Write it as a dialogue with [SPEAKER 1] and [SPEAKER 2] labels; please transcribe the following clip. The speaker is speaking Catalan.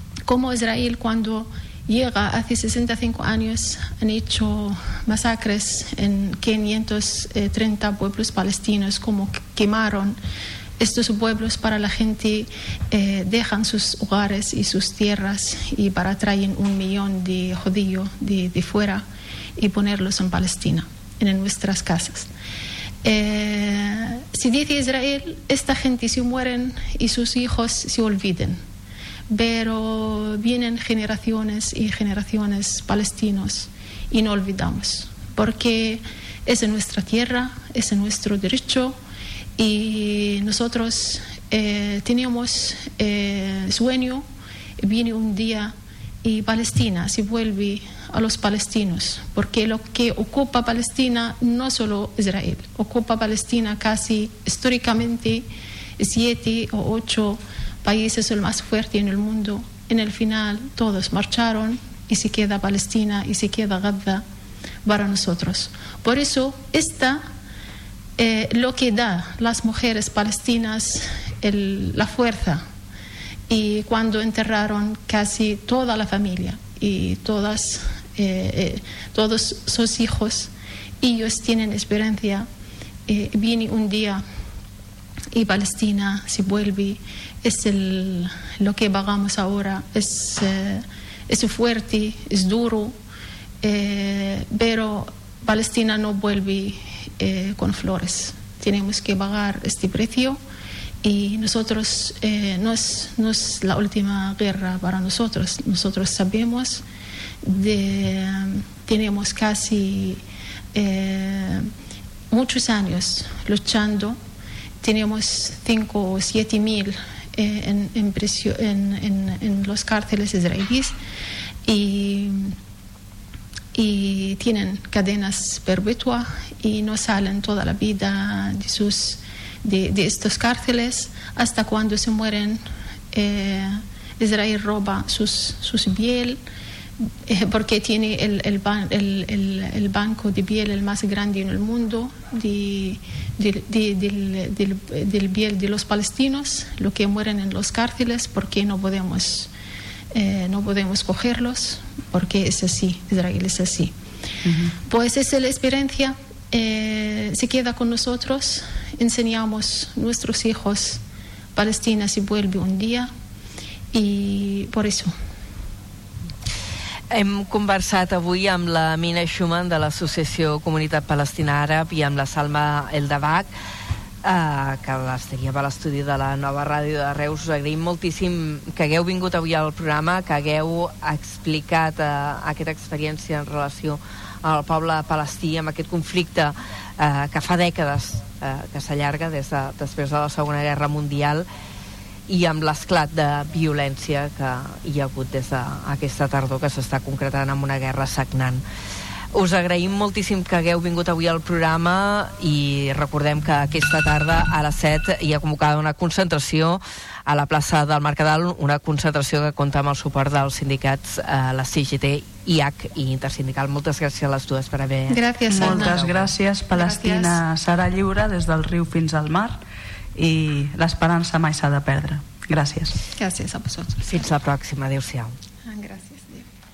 [SPEAKER 1] cómo Israel cuando llega hace 65 años han hecho masacres en 530 pueblos palestinos, como quemaron estos pueblos para la gente eh, dejan sus hogares y sus tierras y para traer un millón de judíos de, de fuera y ponerlos en Palestina, en nuestras casas. Eh, si dice Israel, esta gente se mueren y sus hijos se olviden. Pero vienen generaciones y generaciones palestinos y no olvidamos, porque es nuestra tierra, es nuestro derecho y nosotros eh, tenemos eh, sueño, viene un día y Palestina se vuelve a los palestinos, porque lo que ocupa Palestina no solo Israel, ocupa Palestina casi históricamente siete o ocho países el más fuerte en el mundo. En el final todos marcharon y se queda Palestina y se queda Gaza para nosotros. Por eso esta eh, lo que da las mujeres palestinas la fuerza y cuando enterraron casi toda la familia y todas eh, eh, todos sus hijos, ellos tienen esperanza, eh, viene un día y Palestina se vuelve, es el, lo que vagamos ahora, es, es fuerte, es duro, pero Palestina no vuelve con flores. Tenemos que pagar este precio y nosotros no, es, no es la última guerra para nosotros. Nosotros sabemos de, tenemos casi eh, muchos años luchando, tenemos 5 o 7 mil eh, en, en, en, los cárceles israelíes y, y tienen cadenas perpetuas y no salen toda la vida de, sus, de, de estos cárceles hasta cuando se mueren. Eh, Israel roba sus, sus piel, porque tiene el, el, el, el, banco de piel el más grande en el mundo de, de, del, del, del, piel de los palestinos, lo que mueren en los cárceles, porque no podemos, eh, no podemos cogerlos, porque es así, Israel es así. Pues esa es la experiencia, eh, se queda con nosotros, enseñamos a nuestros hijos, Palestina se vuelve un día, y por eso
[SPEAKER 2] Hem conversat avui amb la Mina Schumann de l'Associació Comunitat Palestina Àrab i amb la Salma Eldabach eh, que teníem a l'estudi de la nova ràdio de Reus. Us agraïm moltíssim que hagueu vingut avui al programa, que hagueu explicat eh, aquesta experiència en relació al poble palestí amb aquest conflicte eh, que fa dècades eh, que s'allarga des de, després de la Segona Guerra Mundial i amb l'esclat de violència que hi ha hagut des d'aquesta tardor que s'està concretant amb una guerra sagnant. Us agraïm moltíssim que hagueu vingut avui al programa i recordem que aquesta tarda a les 7 hi ha convocada una concentració a la plaça del Mercadal, una concentració que compta amb el suport dels sindicats eh, la CGT, IAC i Intersindical. Moltes gràcies a les dues per haver...
[SPEAKER 1] Gràcies,
[SPEAKER 3] Moltes gràcies. Palestina
[SPEAKER 1] Gràcies.
[SPEAKER 3] serà lliure des del riu fins al mar i l'esperança mai s'ha de perdre. Gràcies.
[SPEAKER 1] Gràcies a vosaltres.
[SPEAKER 2] Fins la pròxima. Adéu-siau.
[SPEAKER 1] Ah, Gràcies. Adéu.